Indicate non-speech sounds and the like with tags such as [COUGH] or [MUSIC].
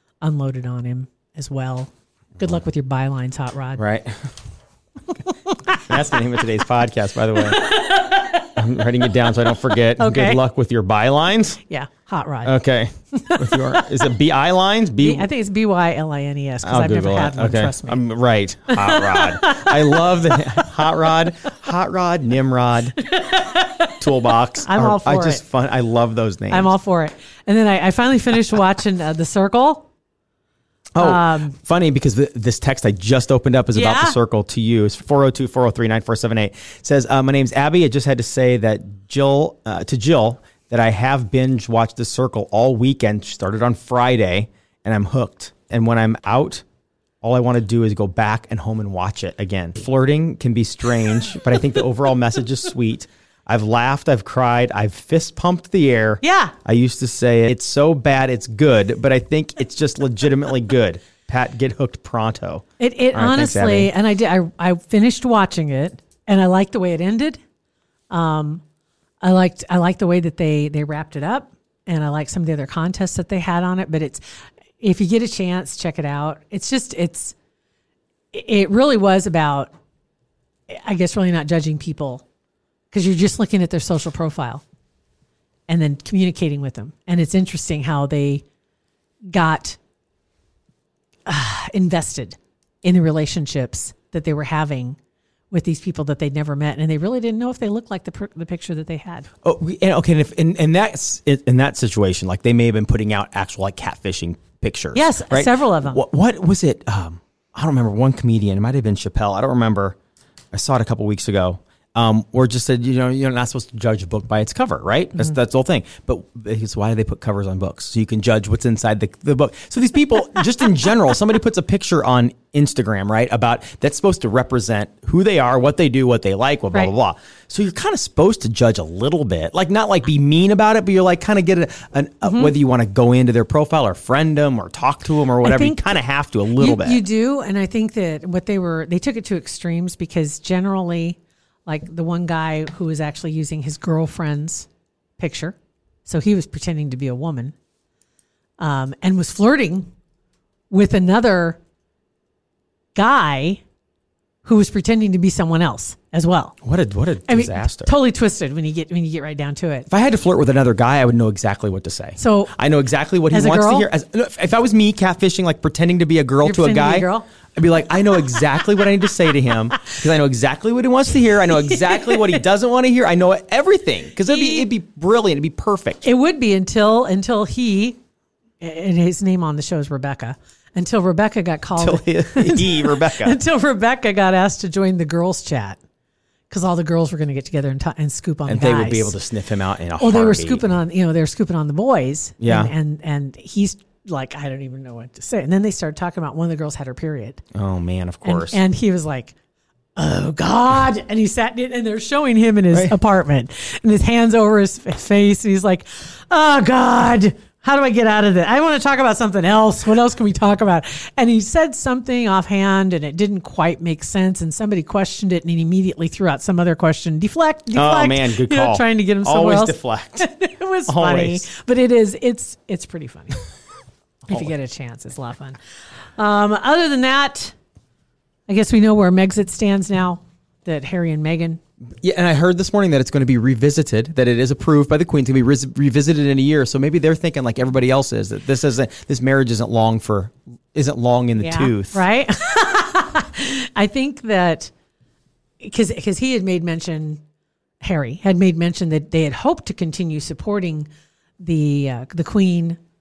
unloaded on him as well. Good luck with your bylines, Hot Rod. Right. That's the name of today's podcast, by the way. I'm writing it down so I don't forget. Okay. Good luck with your bylines. Yeah, Hot Rod. Okay. With your, is it BI lines? B. B- I think it's B Y L I N E S because I'll I've Google never had it. one. Okay. Trust me. I'm right. Hot rod. [LAUGHS] I love the hot rod, hot rod, Nimrod, [LAUGHS] toolbox. I'm Are- all I for just it. fun. I love those names. I'm all for it. And then I, I finally finished watching uh, The Circle. Oh, Um, funny because th- this text I just opened up is about the Yeah? circle to you. It's 402 403 9478. Says, uh, My name's Abby. I just had to say that Jill, uh, to Jill, that I have binge watched the circle all weekend. She Started on Friday and I'm hooked. And when I'm out, all I want to do is go back and home and watch it again. Flirting can be [LAUGHS] strange, but I think the overall message is sweet. I've laughed, I've cried, I've fist pumped the air. Yeah. I used to say it's so bad it's good, but I think it's just legitimately good. Pat, get hooked pronto. It, it All right, thanks, honestly, Abby. and I did. I, I finished watching it, and I liked the way it ended. Um, I liked I liked the way that they they wrapped it up, and I liked some of the other contests that they had on it. But it's if you get a chance, check it out. It's just it's it really was about, I guess, really not judging people because you're just looking at their social profile, and then communicating with them. And it's interesting how they got uh, invested in the relationships that they were having with these people that they'd never met, and they really didn't know if they looked like the per- the picture that they had. Oh, we- and, okay, and if in, in that in that situation, like they may have been putting out actual like catfishing pictures. Yes, several of 'em. What, what was it? Um, I don't remember. One comedian, it might have been Chappelle. I don't remember. I saw it a couple weeks ago. um, or just said, you know, you're not supposed to judge a book by its cover, right? That's Mm-hmm. that's the whole thing. But it's why do they put covers on books? So you can judge what's inside the, the book. So these [LAUGHS] people, just in general, somebody puts a picture on Instagram, right? About that's supposed to represent who they are, what they do, what they like, blah, blah, Right. blah, blah. So you're kind of supposed to judge a little bit, like not like be mean about it, but you're like kind of get a, an, uh Mm-hmm. whether you want to go into their profile or friend them or talk to them or whatever. think- you kind of have to a little you, bit. You do, and I think that what they were they took it to extremes because generally, like the one guy who was actually using his girlfriend's picture, so he was pretending to be a woman, um, and was flirting with another guy who was pretending to be someone else as well. what a what a I mean, disaster. totally twisted when you get when you get right down to it. If I had to flirt with another guy, I would know exactly what to say. So- I know exactly what he As a wants to girl? hear. As, no, if if I was me catfishing, like pretending to be a girl You're to a pretending guy, to be a girl? I'd be like, I know exactly what I need to say to him because I know exactly what he wants to hear. I [LAUGHS] know exactly what he doesn't want to hear. I know everything because it'd be it'd be brilliant. It'd be [LAUGHS] perfect. It would be until until he and his name on the show is Rebecca. Until Rebecca got called [LAUGHS] [LAUGHS] he, Rebecca. until Rebecca got asked to join the girls' chat because all the girls were going to get together and, t- and scoop on And the guys. they would be able to sniff him out in a Well, Oh, they were heartbeat. scooping on you know they were scooping on the boys. Yeah. and and, and he's like I don't even know what to say. And then they started talking about one of the girls had her period, Oh man, of and, course. and he was like. Oh God! And he sat in, and they're showing him in his Right. apartment, and his hands over his f- face, and he's like, "Oh God, how do I get out of this? I want to talk about something else. What else can we talk about?" And he said something offhand, and it didn't quite make sense. And somebody questioned it, and he immediately threw out some other question, deflect, deflect. oh man, good you call. know, trying to get him somewhere Always else. [LAUGHS] deflect. it was Always. funny, but it is it's it's pretty funny. if you get a chance, it's a lot of fun. Um, other than that, I guess we know where Megxit stands now. That Harry and Meghan. Yeah, and I heard this morning that it's going to be revisited. That it is approved by the Queen to be res- revisited in a year. So maybe they're thinking like everybody else is that this isn't this marriage isn't long for isn't long in the Yeah, tooth. right? [LAUGHS] I think that because because he had made mention, Harry had made mention that they had hoped to continue supporting the uh, the Queen